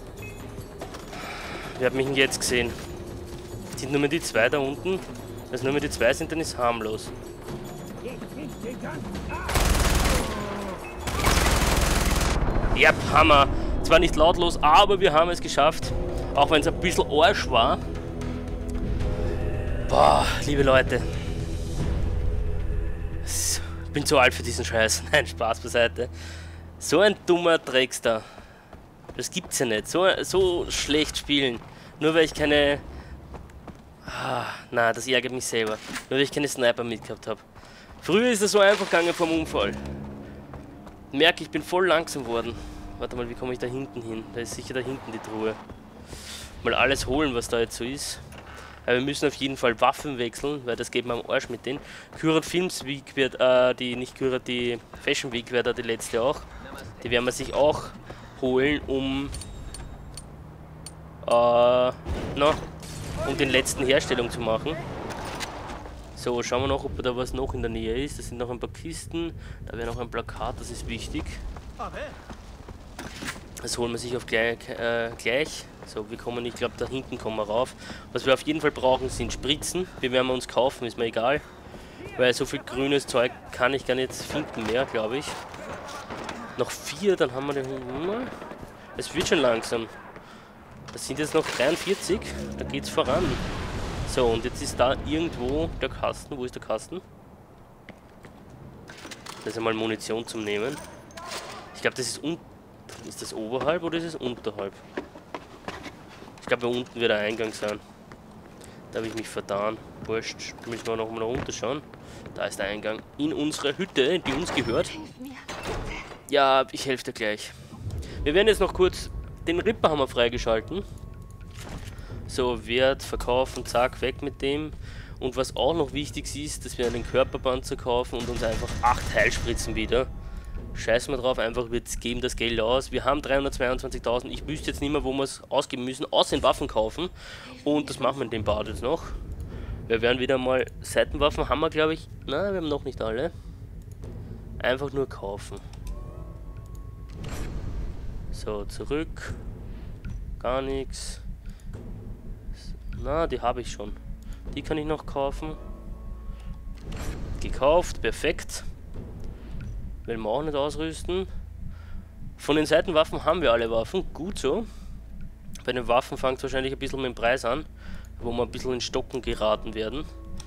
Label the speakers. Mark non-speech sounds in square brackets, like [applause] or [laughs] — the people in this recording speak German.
Speaker 1: Wer hat mich denn jetzt gesehen? Sind nur mehr die zwei da unten? Wenn nur mehr die zwei sind, dann ist harmlos. Ja, Hammer. Zwar nicht lautlos, aber wir haben es geschafft. Auch wenn es ein bisschen Arsch war. Boah, liebe Leute bin zu alt für diesen Scheiß. [laughs] Nein, Spaß beiseite. So ein dummer Dreckster. Das gibt's ja nicht. So, so schlecht spielen. Nur weil ich keine... Ah, na, das ärgert mich selber. Nur weil ich keine Sniper mitgehabt habe. Früher ist es so einfach gegangen vom Unfall. Merke, ich bin voll langsam worden. Warte mal, wie komme ich da hinten hin? Da ist sicher da hinten die Truhe. Mal alles holen, was da jetzt so ist. Aber wir müssen auf jeden Fall Waffen wechseln, weil das geht mir am Arsch mit denen. Kyrat Films Week wird, äh, die, nicht Kyrat, die Fashion Week wird da die letzte auch. Die werden wir sich auch holen, um, äh, na, um den letzten Herstellung zu machen. So, schauen wir noch, ob da was noch in der Nähe ist. Das sind noch ein paar Kisten. Da wäre noch ein Plakat, das ist wichtig. Das holen wir sich auf gleich. Äh, gleich. So, wir kommen, ich glaube, da hinten kommen wir rauf. Was wir auf jeden Fall brauchen, sind Spritzen. Die werden wir uns kaufen, ist mir egal. Weil so viel grünes Zeug kann ich gar nicht finden mehr, glaube ich. Noch vier, dann haben wir den... Es wird schon langsam. Das sind jetzt noch 43, da geht's voran. So, und jetzt ist da irgendwo der Kasten. Wo ist der Kasten? Das ist einmal Munition zum Nehmen. Ich glaube, das ist un... Ist das oberhalb oder ist es unterhalb? Ich glaube, unten wird der Eingang sein. Da habe ich mich vertan. Wurscht, müssen wir noch mal runter schauen. Da ist der Eingang in unsere Hütte, die uns gehört. Ja, ich helfe dir gleich. Wir werden jetzt noch kurz den Ripperhammer freigeschalten. So, Wert, verkaufen, zack, weg mit dem. Und was auch noch wichtig ist, dass wir einen Körperpanzer kaufen und uns einfach 8 Heilspritzen wieder Scheißen wir drauf, einfach wir geben das Geld aus. Wir haben 322.000, ich wüsste jetzt nicht mehr, wo wir es ausgeben müssen, außer in Waffen kaufen. Und das machen wir in dem Bad jetzt noch. Wir werden wieder mal Seitenwaffen, haben wir glaube ich, na, wir haben noch nicht alle. Einfach nur kaufen. So, zurück. Gar nichts. Na, die habe ich schon. Die kann ich noch kaufen. Gekauft, perfekt. Will wir auch nicht ausrüsten. Von den Seitenwaffen haben wir alle Waffen, gut so. Bei den Waffen fängt es wahrscheinlich ein bisschen mit dem Preis an, wo wir ein bisschen in Stocken geraten werden.